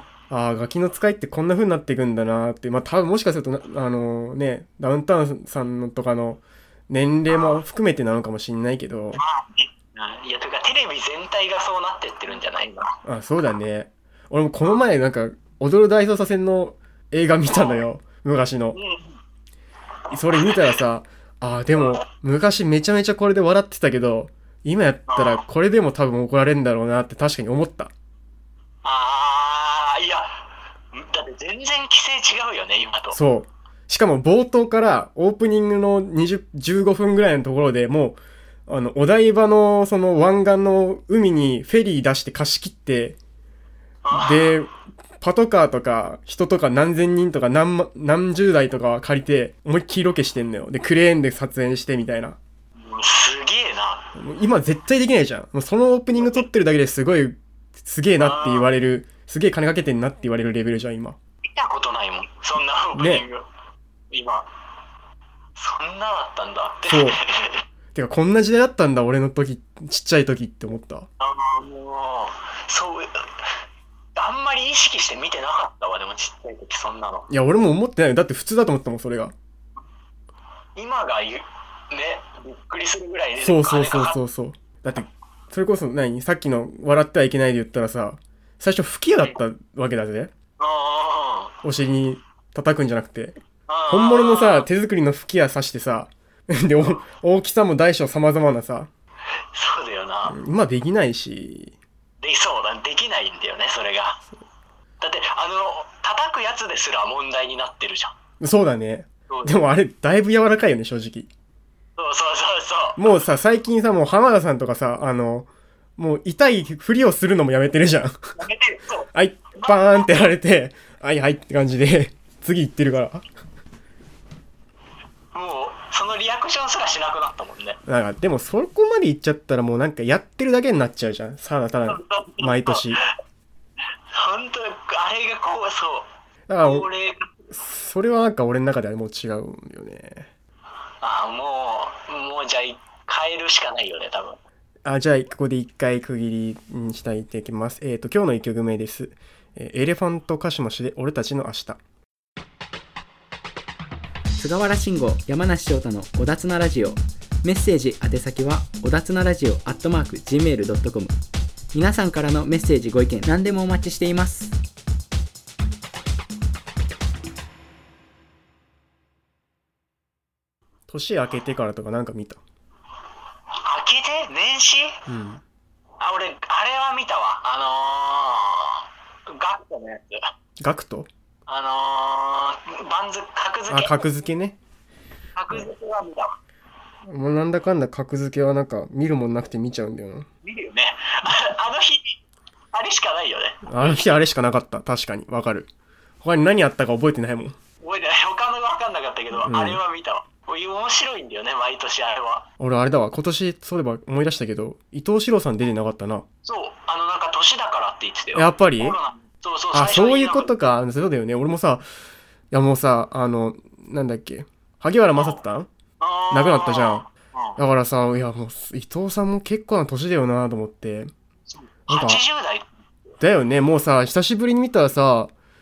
ああ、ガキの使いってこんな風になっていくんだなーって、まあ多分もしかするとな、あのね、ダウンタウンさんのとかの年齢も含めてなのかもしんないけど、うんいやというかテレビ全体がそうなってってるんじゃないのあそうだね。俺もこの前なんか、踊る大捜査線の映画見たのよ、昔のう。んそれ見たらさ、ああ、でも、昔めちゃめちゃこれで笑ってたけど、今やったらこれでも多分怒られるんだろうなって確かに思った。ああいやだって全然規制違うよね今とそう。しかも冒頭からオープニングの20 15分ぐらいのところでもう、あの、お台場のその湾岸の海にフェリー出して貸し切って、あで、パトカーとか人とか何千人とか何万何十台とか借りて思いっきりロケしてんのよ。で、クレーンで撮影してみたいな。うんすげえなもう今絶対できないじゃん。もうそのオープニング撮ってるだけですごい、すげえなって言われる、すげえ金かけてんなって言われるレベルじゃん、今。見たことないもんそんなオープニング、今そんなだったんだってそうてか、こんな時代だったんだ、俺の時、ちっちゃい時って思った。 あのもうそうあんまり意識して見てなかったわでもちっちゃい時そんなのいや、俺も思ってないよ。だって普通だと思ったもん、それが。今がゆねびっくりするぐらいでそうそうそう金かかそうそう。だって、それこそ何さっきの笑ってはいけないで言ったらさ、最初吹き矢だったわけだぜ。うんお尻に叩くんじゃなくて。うんうん本物のさ、手作りの吹き矢刺してさ、 で、お大きさも大小様々なさ、そうだよな、今できないし、でそうだできないんだよねそれがだってあの叩くやつですら問題になってるじゃんそうだね。そうでもあれ、だいぶ柔らかいよね、正直。そうそうそうそうもうさ、最近さ、もう浜田さんとかさ、あの、もう痛いふりをするのもやめてるじゃん。 やめてそうはい、バーンってやられて、はいはいって感じで、次行ってるから。もうそのリアクションすらしなくなったもんねなんか、でもそこまで行っちゃったらもうなんかやってるだけになっちゃうじゃん。さだただ、毎年。だ本当あれがこうそうからもこう、れそれはなんか俺の中ではもう違うんだよね。あもうもうじゃあ変えるしかないよね多分あ、じゃあ、ここで一回区切りにしたいといきます。えっ、と、今日の一曲目です。えーエレファントカシマシで俺たちの明日。菅原慎吾山梨翔太の「おだつなラジオ」メッセージ宛先はおだつなラジオ gmail.com 皆さんからのメッセージご意見何でもお待ちしています年明けてからとかなんか見た。開けて年始うん。あ俺あれは見たわあのー、ガットのやつガクトあのー、バンズ格付あ、け格付けね。格付けは見たわもうなんだかんだ格付けはなんか見るもんなくて見ちゃうんだよな。見るよねああの日あれしかないよねあの日あれしかなかった。確かに。わかる。他に何あったか覚えてないもん。覚えてない他のが分かんなかったけど、うんあれは見たわおい面白いんだよね毎年あれは俺あれだわ。今年、そういえば思い出したけど、伊藤四郎さん出てなかったな。そうあのなんか年だからって言ってたよやっぱりコロナそうそうあ、最初そうにい言うことか。そうだよね。俺もさ、いやもうさ、あの、なんだっけ。萩原正人さんあー亡くなったじゃんうだからさ、いやもう、伊藤さんも結構な年だよなと思って。ん、なんか80代 だよね、もうさ、久しぶりに見たらさ、